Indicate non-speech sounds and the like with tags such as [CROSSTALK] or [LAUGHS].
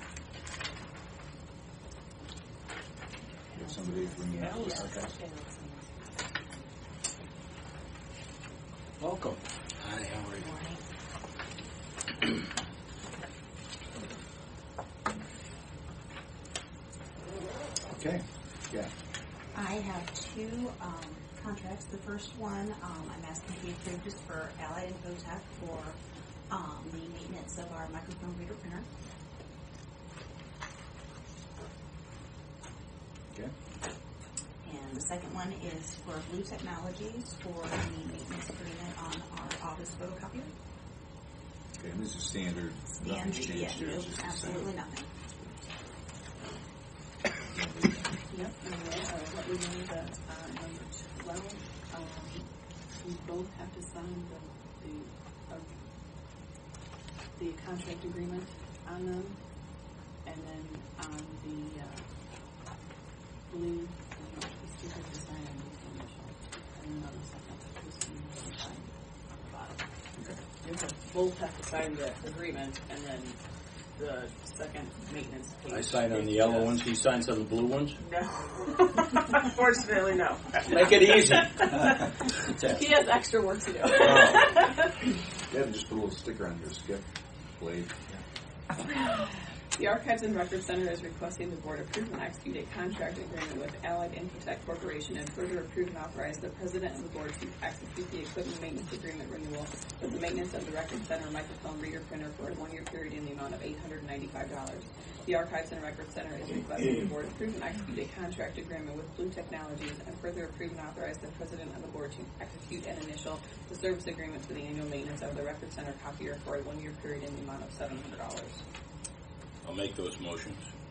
You have somebody from the audit process? Welcome. Hi, how are you? Okay. Yeah. I have two um, contracts. The first one, um, I'm asking to be approved, is for Allied and Votech for um, the maintenance of our microphone reader printer. Okay. And the second one is for Blue Technologies for the maintenance agreement on our office photocopier. Okay. And this is standard. And Nothing's the- changed here. yeah, nope, It's just the same. Absolutely nothing. Yep, and then, uh, what we need, uh, uh, number twelve, um, we both have to sign the, the, uh, the contract agreement on them, and then on the, uh, blue, you know, we still have to sign on this initial, and another second, who's going to sign the bottom. Okay. You have- both have to sign the agreement, and then the second maintenance page. I sign on the is uh, yellow just- ones, he signs on the blue ones? No. [LAUGHS] Unfortunately, no. Make it easy. He has extra work to do. Wow. Yeah, just put a little sticker on your skip blade. the Archives and Records Center is requesting the board approve and execute a contract agreement with Allied Infotech Corporation and further approve and authorize the president and the board to execute the equipment maintenance agreement renewal with the maintenance of the Records Center microphone reader printer for a one-year period in the amount of $895. The Archives and Records Center is requesting the board approve and execute a contract agreement with Blue Technologies and further approve and authorize the president and the board to execute and initial the service agreement for the annual maintenance of the Records Center copier for a one-year period in the amount of $700. I'll make those motions.